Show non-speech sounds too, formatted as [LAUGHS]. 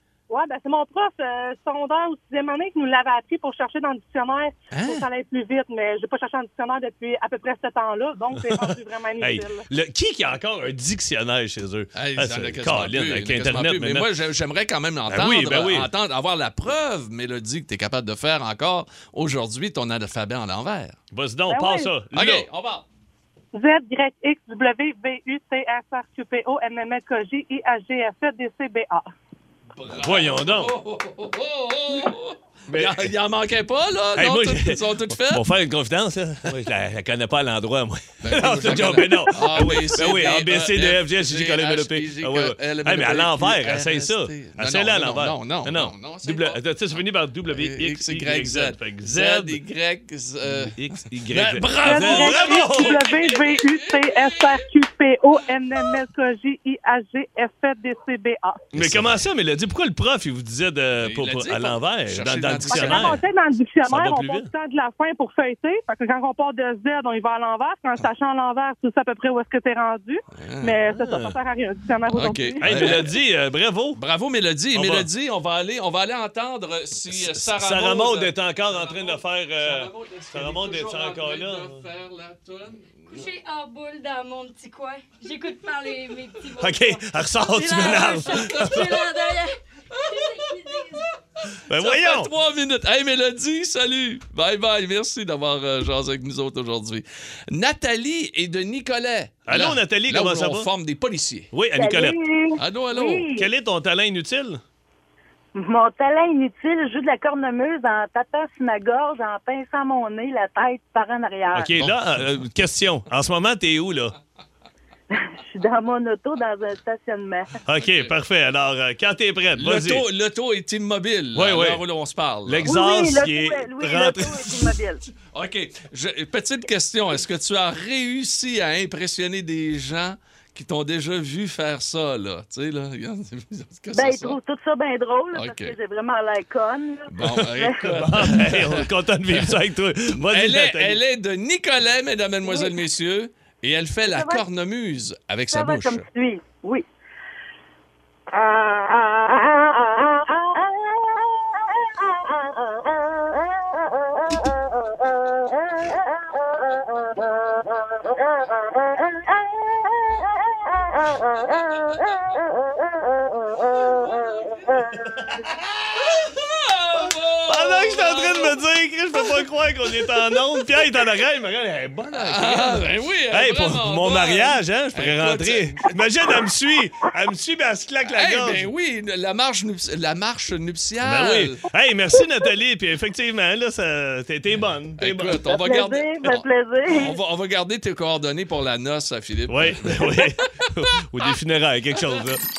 Ouais, ben c'est mon prof euh, secondaire ou sixième année qui nous l'avait appris pour chercher dans le dictionnaire Hein? pour que ça allait plus vite, mais j'ai pas cherché dans le dictionnaire depuis à peu près ce temps-là, donc [LAUGHS] c'est rendu vraiment Hey, inutile. le, qui qui a encore un dictionnaire chez eux? Hey, Ah, il y en a c'est- quasiment Colin, plus, il y en a avec quasiment Internet, plus. mais maintenant. moi, j'ai- j'aimerais quand même entendre, oui, ben oui. entendre, avoir la preuve, Mélodie, que tu es capable de faire encore aujourd'hui ton alphabet en l'envers. Vas-y donc, Ben passe oui. ça. Là. OK, on part. Z, Y, X, W, V, U, T, S, R, Q, P, O, M, M, L, K, J, I, H, G, F, E, D, C, B, A. Voyons donc. Oh, oh, oh, oh, oh. Mais- Il en- Il en manquait pas, là? Hey, non, moi, tout- j'ai- ils sont [LAUGHS] toutes faites? Pour faire une confidence, là. Moi, je la, la connais pas à l'endroit, moi. Ben, non, moi, je c'est la John, connais. mais non. A, Ah oui, B, C, ben oui, D, A, B, C, D, E, F, G, H, J, G, K, L, M, N, H, O, I, P. J, Ah oui, oui. K, L, M, Hey, mais à N, O, P, Q, l'envers, R, essaye S, ça. T. Non, Essaye-la à non, l'envers. non, non, non, non, c'est Double- pas- Euh, Attends, ça finit par W, X, Y, Z. Fait que Z, Z, Y, Z. euh, X, Y, Ben, Z. bravo, Z, Y, X, Ah, bravo! W, V, U, T, S, R, Q, P, O, M, M, L, K, J, I, H, G, F, E, D, C, B, A. Mais comment ça, Mélodie? Pourquoi le prof, il vous disait de, Ben, Il pour- l'a pour- dit, à pour l'envers, chercher dans, dans dans le le dictionnaire? Quand on sait dans le Ça dictionnaire, va on plus passe vite. le temps de la fin pour feuilleter. Fait que quand on part de Z, on y va à l'envers. Ah. Quand en sachant à l'envers, tu sais à peu près où est-ce que t'es rendu. Mais ça, ça ne sert à rien. Le dictionnaire aujourd'hui. OK. Hey, Mélodie, euh, bravo! Bravo, Mélodie. Et On va- Mélodie, on va aller, on va aller entendre si euh, Sarah, Sarah Maud- Maud est encore en train de faire... euh, Sarah Maud, est-ce Sarah qu'elle est toujours en Maud est encore train là? de faire la toune? Couché en boule dans mon petit coin, j'écoute parler mes petits mots. [LAUGHS] OK, elle ressort, J'ai tu l'air d'un m'énerves! chat, j'ai l'air derrière. Ben Ça fait voyons! trois minutes. Hey, Mélodie, salut. Bye bye. Merci d'avoir euh, jasé avec nous autres aujourd'hui. Nathalie et de Nicolas. Allô, Là- Nathalie, là comment où ça on va? forme des policiers. Oui, à Nicolette. Allô, allô. Oui. Quel est ton talent inutile? Mon talent inutile, je joue de la cornemuse en tapant sur ma gorge, en pinçant mon nez, la tête par en arrière. OK, là, euh, euh, question. En ce moment, t'es où, là? Je suis dans mon auto dans un stationnement. OK, parfait. Alors, euh, quand t'es prête, vas-y. L'auto, l'auto est immobile. Oui, à oui. l'heure où on se parle. là. L'exhaust l'auto qui est est- oui, l'auto rentré... est [LAUGHS] immobile. OK. Je- petite question. Est-ce que tu as réussi à impressionner des gens qui t'ont déjà vu faire ça, là? Tu sais, là, [LAUGHS] regarde. que Ben, c'est ils ça. trouvent tout ça bien drôle, là, OK. parce que j'ai vraiment l'air conne. là. Bon, ben, [LAUGHS] écoute. Ah, hey, on est content de vivre ça avec toi. Vas-y, Elle est, Nathalie. elle est de Nicolas, mesdames, mesdemoiselles, messieurs, et elle fait la Ça va- cornemuse avec Ça sa va bouche. comme suit, oui. Ah, ah, ah, ah, ah, ah, ah, Ah, Pendant que j'étais en train de me dire, Chris, je peux pas croire qu'on est en onde. Pierre est en arrière, il me regarde, elle est bonne. hein? Ah, ben oui! elle est Hey, pour vraiment mon bonne. mariage, hein, je pourrais Écoute, rentrer. Imagine, elle me suit. Elle me suit, puis elle se claque la Hey, gorge. ben oui, la marche, nup- la marche nuptiale. Ben oui. Hey, merci Nathalie. Puis effectivement, là, ça- t'es t'es bonne. T'es bonne. Écoute, on va Plaisir, garder. fait Ah. plaisir. On va, on va garder tes coordonnées pour la noce à Philippe. [LAUGHS] Oui, ben oui. Ou des funérailles, quelque chose. Là.